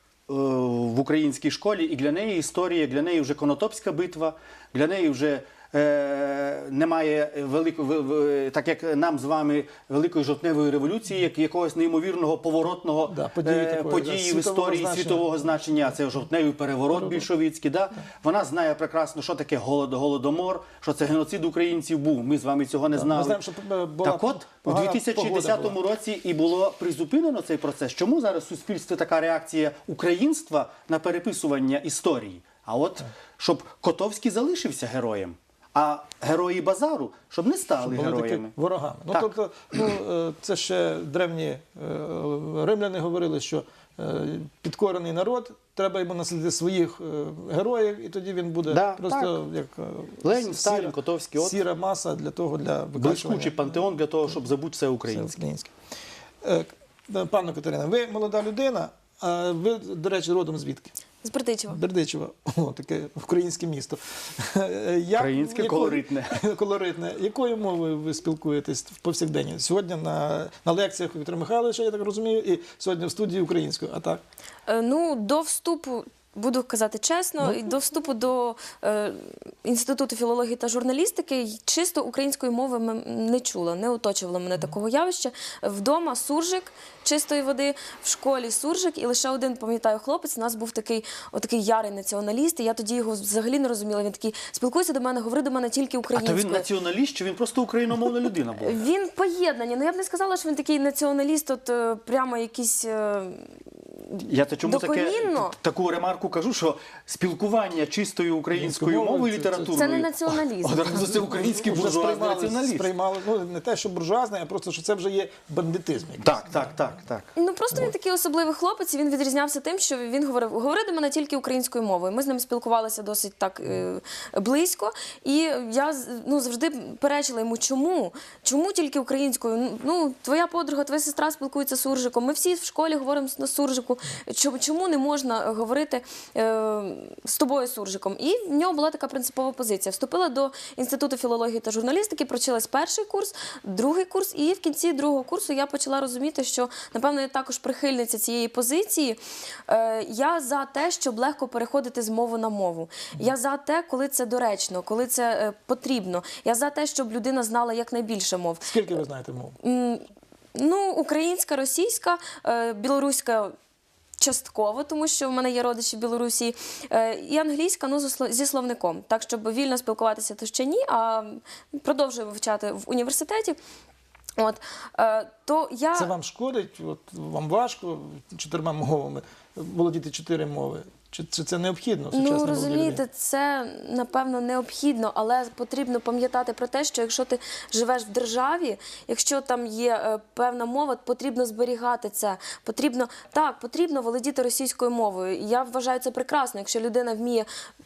в українській школі, і для неї історія, для неї вже Конотопська битва, для неї вже. Е, немає великої, так як нам з вами великої жовтневої революції, як якогось неймовірного поворотного Да, події е, такої, да, події в світового історії значення. світового значення. Це жовтневий переворот більшовицький. Да? Вона знає прекрасно, що таке голод, голодомор, що це геноцид українців був. Ми з вами цього не знали. Ми знаємо, що е, була так от, у погана 2010 погода була. році і було призупинено цей процес. Чому зараз в суспільстві така реакція українства на переписування історії? А от щоб Котовський залишився героєм, а герої базару щоб не стали таки героями. ворогами. Ну, тобто, ну, е, це ще древні е, римляни говорили, що е, підкорений народ, треба йому наслідити своїх героїв, і тоді він буде Да, просто як е, Ленін, Сталін, Котовський, от. сіра маса для того, для. Блискучий пантеон для того, щоб забути все українське. українське. Е, Пане Катерина, ви молода людина, а ви, до речі, родом звідки? З Бердичева. Бердичева, о, таке українське місто. Як- Українське якою- колоритне. колоритне. Якою мовою ви спілкуєтесь в повсякденні? Сьогодні на, на лекціях у Віктора Михайловича, я так розумію, і сьогодні в студії українською. А так? Е, Ну, до вступу. Буду казати чесно, і до вступу до е, інституту філології та журналістики чисто української мови не чула, не оточувало мене такого явища. Вдома суржик чистої води, в школі суржик, і лише один пам'ятаю хлопець. У нас був такий, отакий ярий націоналіст. І я тоді його взагалі не розуміла. Він такий спілкуйся до мене, говори до мене тільки А то він націоналіст, чи він просто україномовна людина була? Він поєднання. Ну я б не сказала, що він такий націоналіст, от е, прямо якийсь. е, Я то чому таке, таку ремарку кажу, що спілкування чистою українською Мовою мовою це- Це не націоналізм. Одразу це український буржуазний націоналіст. сприймали, ну не те, що буржуазний, а просто що це вже є бандитизм. якийсь. Так, так, так, так. Ну просто він такий особливий хлопець. і Він відрізнявся тим, що він говорив: говори до мене тільки українською мовою. Ми з ним спілкувалися досить так е, близько. І я з- ну завжди перечила йому, чому? Чому тільки українською? Ну, Ну, твоя подруга, твоя сестра спілкується суржиком. Ми всі в школі говоримо на суржику. Чому, не можна говорити з тобою суржиком? І в нього була така принципова позиція. Вступила до інституту філології та журналістики, прочилась перший курс, другий курс, і в кінці другого курсу я почала розуміти, що напевно я також прихильниця цієї позиції. Е, я за те, щоб легко переходити з мови на мову. Я за те, коли це доречно, коли це е, потрібно. Я за те, щоб людина знала якнайбільше мов. Скільки ви знаєте мов? Ну, українська, російська, е, білоруська. Частково, тому що в мене є родичі в Білорусі, Е, і англійська ну, зі словником. Так, щоб вільно спілкуватися, то ще ні, а продовжую вивчати в університеті. От, е, то я... Це вам шкодить? От вам важко чотирма мовами володіти чотири мови? Чи, чи це необхідно в Ну розумієте, людині? це напевно необхідно, але потрібно пам'ятати про те, що якщо ти живеш в державі, якщо там є е, певна мова, потрібно зберігати це. Потрібно так, потрібно володіти російською мовою. І я вважаю це прекрасно, якщо людина вміє.